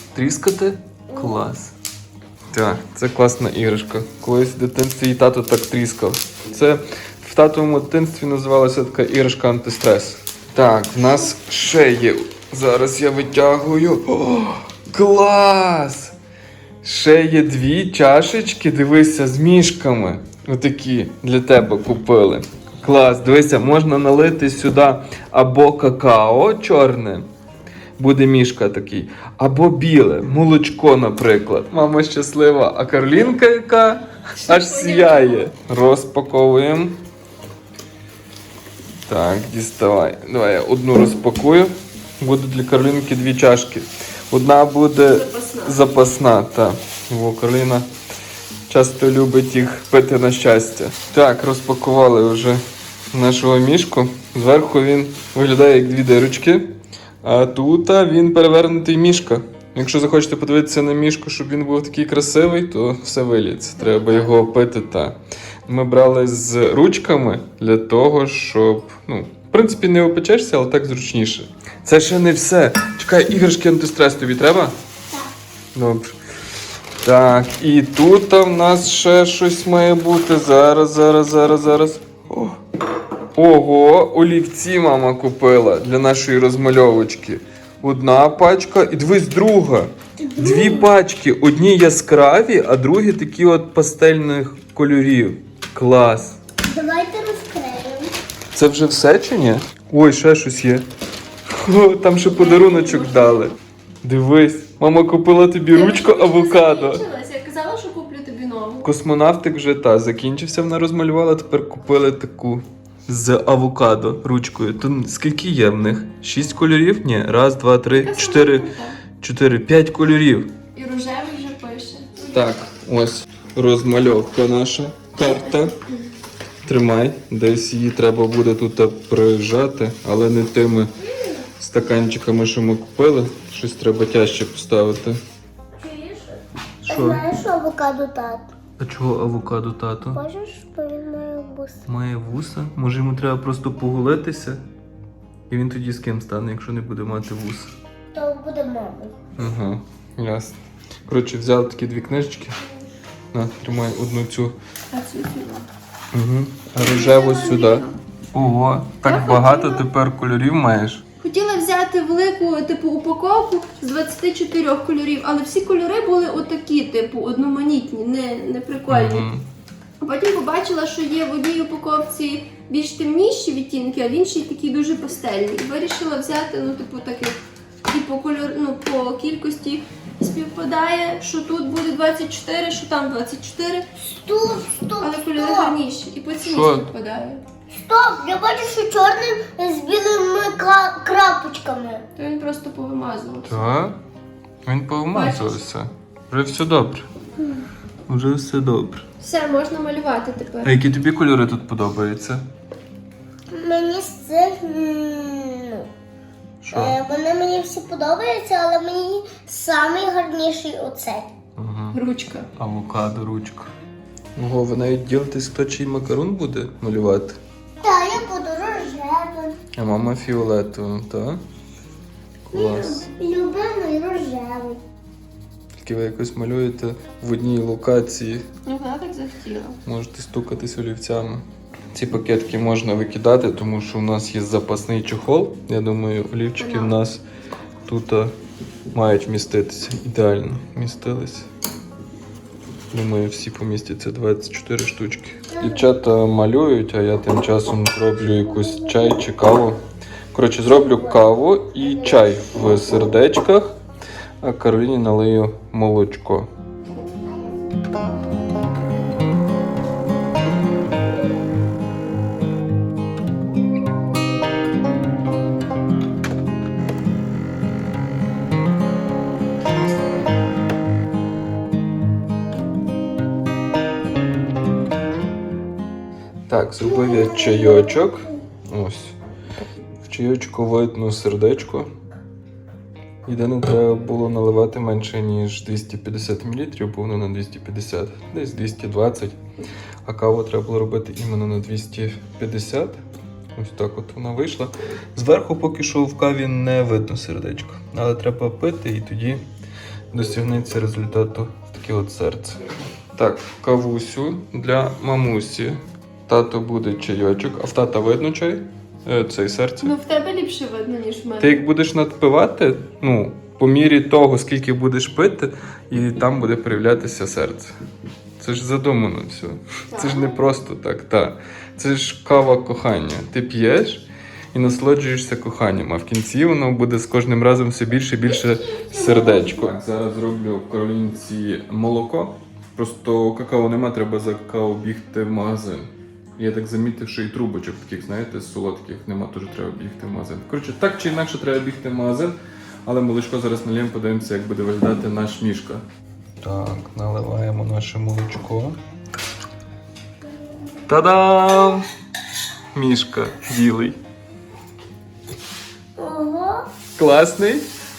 Тріскати? Клас. Так, це класна іграшка. Колись в дитинстві і тато так тріскав. Це татовому дитинстві називалася така іграшка антистрес. Так, в нас ще є. Зараз я витягую. О, клас! Ще є дві чашечки, дивися, з мішками. Отакі для тебе купили. Клас, дивися, можна налити сюди або какао чорне, буде мішка такий. Або біле, молочко, наприклад. Мама щаслива, а Карлінка яка аж сіяє. Розпаковуємо. Так, діставай. Давай я одну розпакую. Буде для Карлінки дві чашки. Одна буде запасна, запасна так. Бо Карліна часто любить їх пити на щастя. Так, розпакували вже нашого мішку. Зверху він виглядає як дві дирочки. А тут він перевернутий мішка. Якщо захочете подивитися на мішку, щоб він був такий красивий, то все виліться. Треба його пити. Та. Ми брали з ручками для того, щоб, ну, в принципі, не опечешся, але так зручніше. Це ще не все. Чекай, іграшки антистрес тобі треба? Так. Добре. Так, і тут в нас ще щось має бути. Зараз, зараз, зараз, зараз. О. Ого, олівці мама купила для нашої розмальовочки. Одна пачка і дивись друга. Дві пачки. Одні яскраві, а другі такі от пастельних кольорів. Клас. Давайте розкриємо. Це вже все чи ні? Ой, ще щось є. О, там ще подаруночок дали. Дивись, мама купила тобі ручку авокадо. Я казала, що куплю тобі нову. Космонавтик вже та закінчився, вона розмалювала, тепер купили таку з авокадо ручкою. То скільки є в них? Шість кольорів? Ні, раз, два, три, чотири, чотири, п'ять кольорів. І рожевий вже пише. Так, ось розмальовка наша карта. Тримай, десь її треба буде тут прижати, але не тими стаканчиками, що ми купили. Щось треба тяжче поставити. Що? Знаєш, авокадо тато? А чого авокадо? Бачиш, що він має бус? Має вуса? Може йому треба просто погулитися? І він тоді з ким стане, якщо не буде мати вус. То буде мамою. Ага, ясно. Коротше, взяв такі дві книжечки. На, тримай одну цю А цю. Угу. Рожево сюди. Ого, так Я багато хотіла- тепер кольорів маєш. Хотіла взяти велику типу упаковку з 24 кольорів, але всі кольори були отакі, типу, одноманітні, не, не прикольні. Мгм. А Потім побачила, що є в одній упаковці більш темніші відтінки, а в іншій такі дуже пастельні. І вирішила взяти, ну, типу, таких, і по кольор, ну, по кількості співпадає, що тут буде 24, що там 24, Стоп, стоп, але кольори стоп. гарніші. І по ціні Що? співпадає. Стоп, я бачу, що чорним з білими кра- крапочками. То він просто повимазувався. Так. Він повмазувався. Вже все добре. Вже все добре. Все, можна малювати тепер. А які тобі кольори тут подобаються? Мені з цих, м, Що? е, вони мені всі подобаються, але мені самий гарніший оцей. Угу. Ручка. Авокадо, ручка. Ого, ви навіть ділитесь, хто чий макарон буде малювати. Та я буду рожевим. А мама фіолетовим, так? Клас. Любимий рожевий. Тільки ви якось малюєте в одній локації, Ну, вона так захотіла. можете стукатись олівцями. Ці пакетки можна викидати, тому що у нас є запасний чохол. Я думаю, олівчики в нас тут мають вміститися. Ідеально вмістилися. Думаю, всі помістяться 24 штучки. Дівчата малюють, а я тим часом зроблю якусь чай чи каву. Коротше, зроблю каву і чай в сердечках, а Кароліні налию молочко. Так, зробив я чайочок. Ось. В чайочку видно сердечко. Єдине, треба було наливати менше, ніж 250 мл, бо воно на 250, десь 220. А каву треба було робити іменно на 250. Ось так от вона вийшла. Зверху поки що в каві не видно сердечко. Але треба пити і тоді досягнеться результату таке от серце. Так, кавусю для мамусі. Тато буде чайочок. А в тата видно чай? Е, Цей серце. Ну, в тебе ліпше видно, ніж в мене. Ти як будеш надпивати, ну, по мірі того, скільки будеш пити, і там буде проявлятися серце. Це ж задумано все. Це ж не просто так, так. Це ж кава кохання. Ти п'єш і насолоджуєшся коханням, а в кінці воно буде з кожним разом все більше і більше сердечко. Так, зараз зроблю в Каролінці молоко. Просто какао нема, треба за какао бігти в магазин. Я так замітив, що і трубочок таких, знаєте, солодких нема, теж треба бігти в магазин. Коротше, так чи інакше треба бігти в магазин, але молочко зараз наліємо, подивимося, як буде виглядати наш мішка. Так, наливаємо наше молочко. Та-дам! Мішка білий. Ого. Класний.